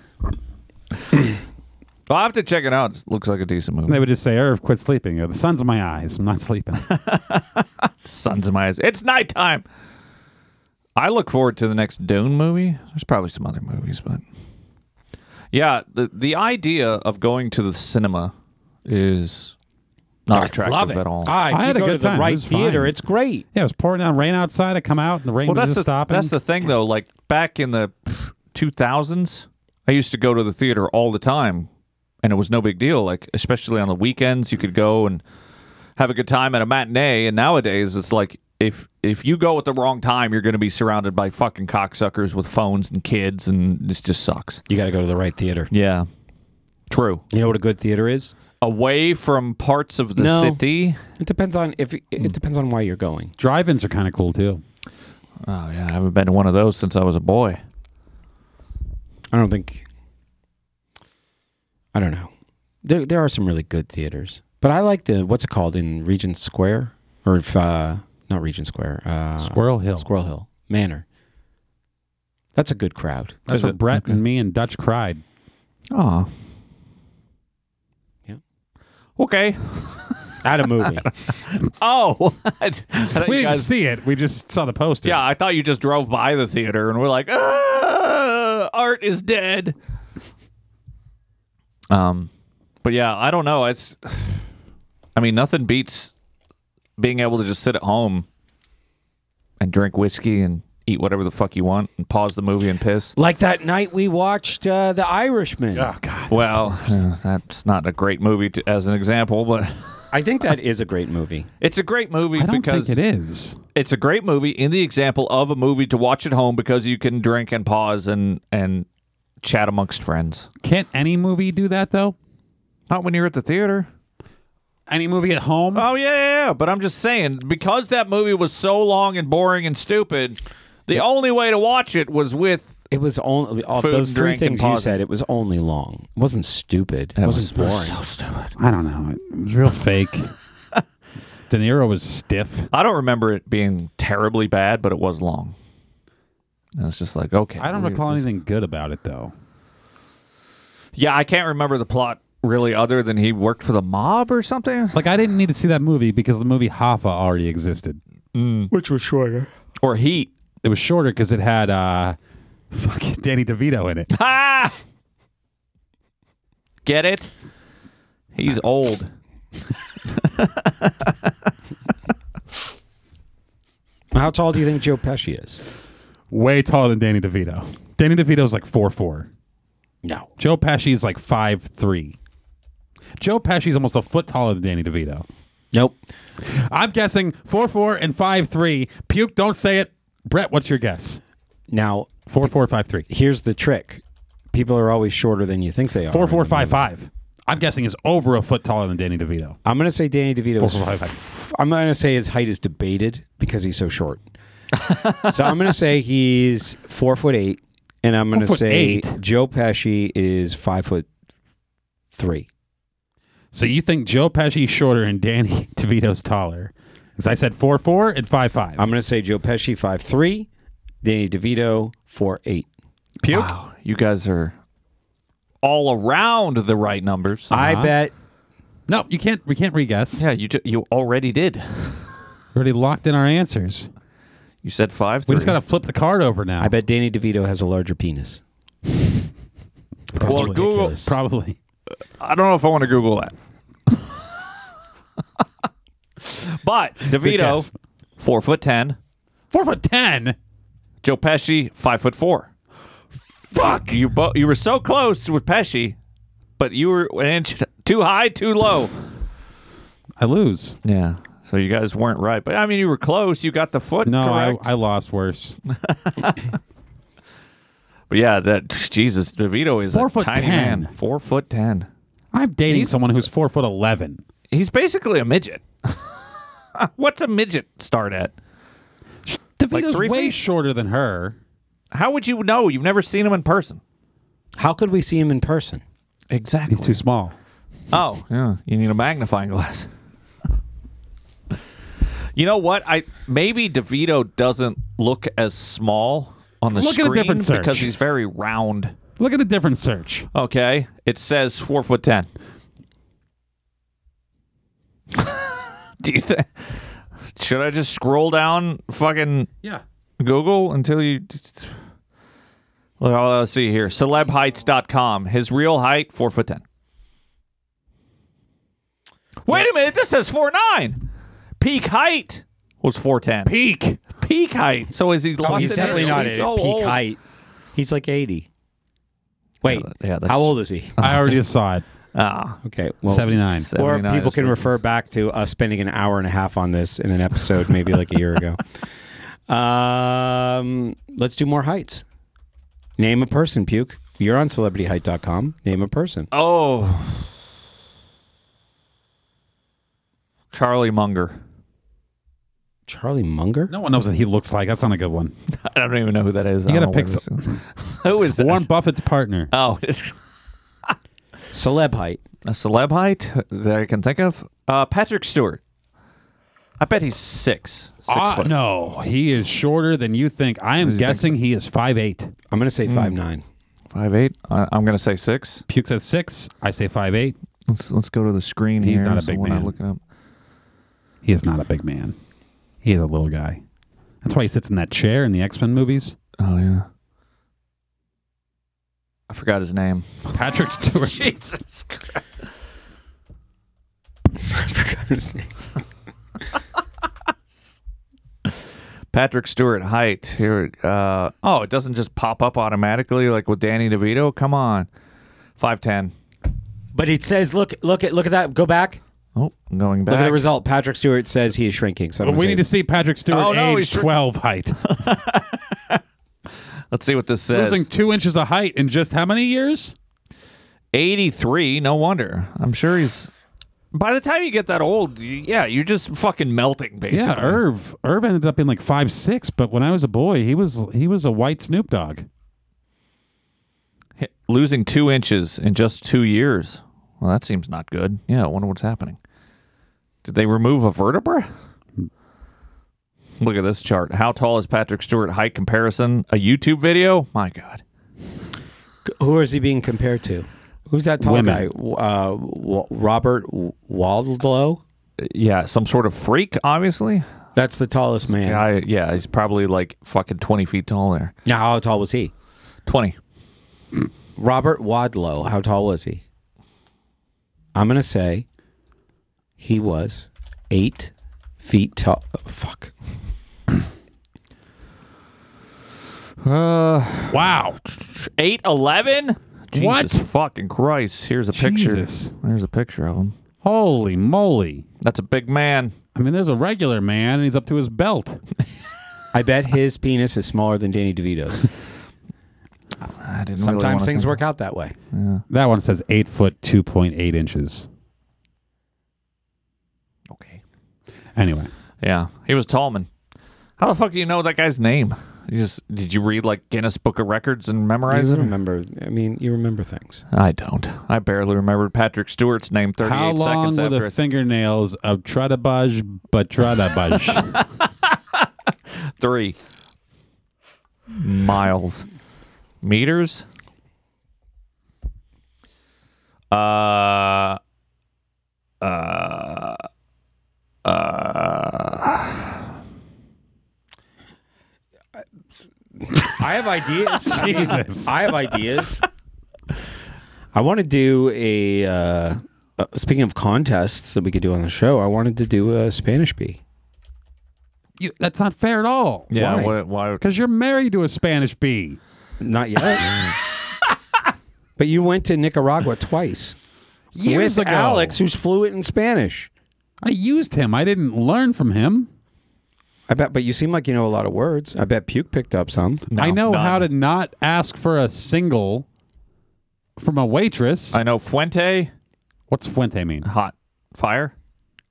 Well, I'll have to check it out. It looks like a decent movie. They would just say, Irv, quit sleeping. Or, the sun's in my eyes. I'm not sleeping. Sons of my eyes. It's nighttime. I look forward to the next Dune movie. There's probably some other movies, but yeah, the the idea of going to the cinema is not attractive love it. at all. Ah, if I you had a go to good the time. It right was fine. theater, it's great. yeah, it was pouring down rain outside. I come out and the rain well, was that's just the stopping. that's the thing though. Like back in the 2000s, I used to go to the theater all the time, and it was no big deal. Like especially on the weekends, you could go and have a good time at a matinee. And nowadays, it's like if if you go at the wrong time, you're going to be surrounded by fucking cocksuckers with phones and kids, and this just sucks. You got to go to the right theater. Yeah, true. You know what a good theater is? Away from parts of the No. city. It depends on if it, it depends on why you're going. Drive-ins are kind of cool too. Oh yeah, I haven't been to one of those since I was a boy. I don't think. I don't know. There there are some really good theaters, but I like the what's it called in Regent Square or if, uh, not Regent Square, uh, Squirrel Hill. Squirrel Hill Manor. That's a good crowd. That's Is where it? Brett and me and Dutch cried. Oh. Yeah. Okay. At a movie. oh, I thought we you didn't guys- see it. We just saw the poster. Yeah, I thought you just drove by the theater and we're like, ah, art is dead. Um, but yeah, I don't know. It's, I mean, nothing beats being able to just sit at home and drink whiskey and eat whatever the fuck you want and pause the movie and piss. Like that night we watched uh, The Irishman. Oh God. Well, uh, that's not a great movie to, as an example, but I think that is a great movie. it's a great movie I don't because think it is. it's a great movie in the example of a movie to watch at home because you can drink and pause and and chat amongst friends. Can't any movie do that though? Not when you're at the theater. Any movie at home? Oh yeah, yeah, yeah. But I'm just saying because that movie was so long and boring and stupid, the only way to watch it was with It was only all Food, those three drink, and things you pause. said. It was only long. It wasn't stupid. It, wasn't boring. stupid. I don't know. It was real fake. De Niro was stiff. I don't remember it being terribly bad, but it was long. And it's just like okay. I don't we- recall this- anything good about it though. Yeah, I can't remember the plot really, other than he worked for the mob or something, Like I didn't need to see that movie because the movie Hoffa already existed. Which was shorter. or Heat. It was shorter because it had uh, fucking Danny DeVito in it. Ah! Get it? He's old. How tall do you think Joe Pesci is? Way taller than Danny DeVito. Danny DeVito's like four four. No. Joe Pesci's like five three. Joe Pesci's almost a foot taller than Danny DeVito. Nope. I'm guessing four four and five three. Puke, don't say it. Brett, what's your guess? Now Four four five three. here's the trick: people are always shorter than you think they are. Four four five five. I'm guessing is over a foot taller than Danny DeVito. I'm gonna say Danny DeVito. Four is four five five. f- I'm gonna say his height is debated because he's so short. so I'm gonna say he's four foot eight, and I'm gonna Four foot say eight? Joe Pesci is five foot three. So you think Joe Pesci's shorter and Danny DeVito's taller? Because I said four four and five five. I'm gonna say Joe Pesci five three, Danny DeVito four eight. Puke. Wow, you guys are all around the right numbers. Uh-huh. I bet No, you can't. We can't re-guess. yeah, you ju- you already did. We already locked in our answers. You said five. We just three. got to flip the card over now. I bet Danny DeVito has a larger penis. Well, Probably. Google. ridiculous. Probably. I don't know if I want to Google that. but DeVito, guess. four foot ten. Four foot ten. Joe Pesci, five foot four. Fuck you! Bo- you were so close with Pesci, but you were an inch too high, too low. I lose. Yeah. So you guys weren't right, but I mean, you were close. You got the foot No, I, correct. I lost worse. but yeah, that Jesus DeVito is Four a foot tiny 10. man. Four foot ten. I'm dating someone who's four foot eleven. He's basically a midget. What's a midget start at? DeVito's three way feet? shorter than her. How would you know? You've never seen him in person. How could we see him in person? Exactly. He's too small. Oh, yeah. You need a magnifying glass. you know what? I maybe DeVito doesn't look as small on the Look at a screen different search. because he's very round. Look at the different search. Okay, it says four foot ten. Do you think? Should I just scroll down fucking Yeah. Google until you? Just... Well, let's see here. Celebheights.com. His real height four foot ten. Wait a minute. This says four nine. Peak height was four ten. Peak. Peak height. So is he lost? he's an definitely inch? not He's at so peak old. height. He's like 80. Wait, Yeah, yeah, that's- how old is he? I already saw it. Ah, Okay, well, Seventy nine. Or 79 people is can what it refer back to us spending an hour and a half on this in an episode, maybe like a year ago. Um, let's do more heights. Name a person, puke. You're on celebrityheight.com. Name a person. Oh. Charlie Munger. Charlie Munger? No one knows what he looks like. That's not a good one. I don't even know who that is. You I gotta don't know pick what it is. who is that? Warren Buffett's partner. Oh, it's Celeb height. a celeb height that I can think of. Uh, Patrick Stewart. I bet he's six. six Ah, foot. no, he is shorter than you think. I am guessing he is five eight. I'm going to Hmm. say five nine. Five eight. I, I'm gonna say six. Puke says six. I say five eight. Let's let's go to the screen He's here. not a so big we're not man. looking up. He is not a big man. He is a little guy. That's why he sits in that chair in the X Men movies. Oh yeah. I forgot his name. Patrick Stewart. Jesus Christ. I forgot his name. Patrick Stewart height here. Uh, oh, it doesn't just pop up automatically like with Danny DeVito. Come on, five ten. But it says, look, look at, look at that. Go back. Oh, I'm going back. Look at the result. Patrick Stewart says he is shrinking. So I'm But gonna we say- need to see Patrick Stewart Oh, no, age he's shri- twelve height, Let's see what this says. losing two inches of height in just how many years? 83. No wonder. I'm sure he's. By the time you get that old, y- yeah, you're just fucking melting, basically. Yeah, Irv. Irv ended up in like five six, but when I was a boy, he was he was a white Snoop Dogg. Hi- Losing two inches in just two years. Well, that seems not good. Yeah, I wonder what's happening. Did they remove a vertebra? Look at this chart. How tall is Patrick Stewart height comparison? A YouTube video? My God. Who is he being compared to? Who's that tall Women. guy? W- Uh, w- Robert W- Waldo? Yeah, some sort of freak, obviously. That's the tallest man. Yeah, I- yeah, he's probably like fucking 20 feet tall there. Now, how tall was he? 20. Robert Wadlow. How tall was he? I'm gonna say he was eight feet tall. oh, fuck. Uh, wow. 8'11? What? Jesus fucking Christ. Here's a picture. Jesus. There's a picture of him. Holy moly! That's a big man. I mean, there's a regular man, and he's up to his belt. I bet his penis is smaller than Danny DeVito's. I didn't really Sometimes wanna things think- work out that way. Yeah. That one says eight foot two point eight inches. Okay. Anyway, Yeah. He was Tallman. How the fuck do you know that guy's name? You just did you read like Guinness Book of Records and memorize You it? remember? I mean, you remember things. I don't. I barely remembered Patrick Stewart's name 38 how long seconds were after the fingernails of Tradabaj Batradabaj? it. three miles meters. Uh, uh, uh. I have ideas. Jesus. I have ideas. I want to do a. Uh, uh, speaking of contests that we could do on the show, I wanted to do a Spanish bee. you, that's not fair at all. Yeah. Why? Why? why Because you're married to a Spanish bee. Not yet. but you went to Nicaragua twice Years with ago. Alex, who's fluent in Spanish. I used him. I didn't learn from him. I bet, but you seem like you know a lot of words. I bet Puke picked up some. No, I know none. how to not ask for a single from a waitress. I know Fuente. What's Fuente mean? Hot fire.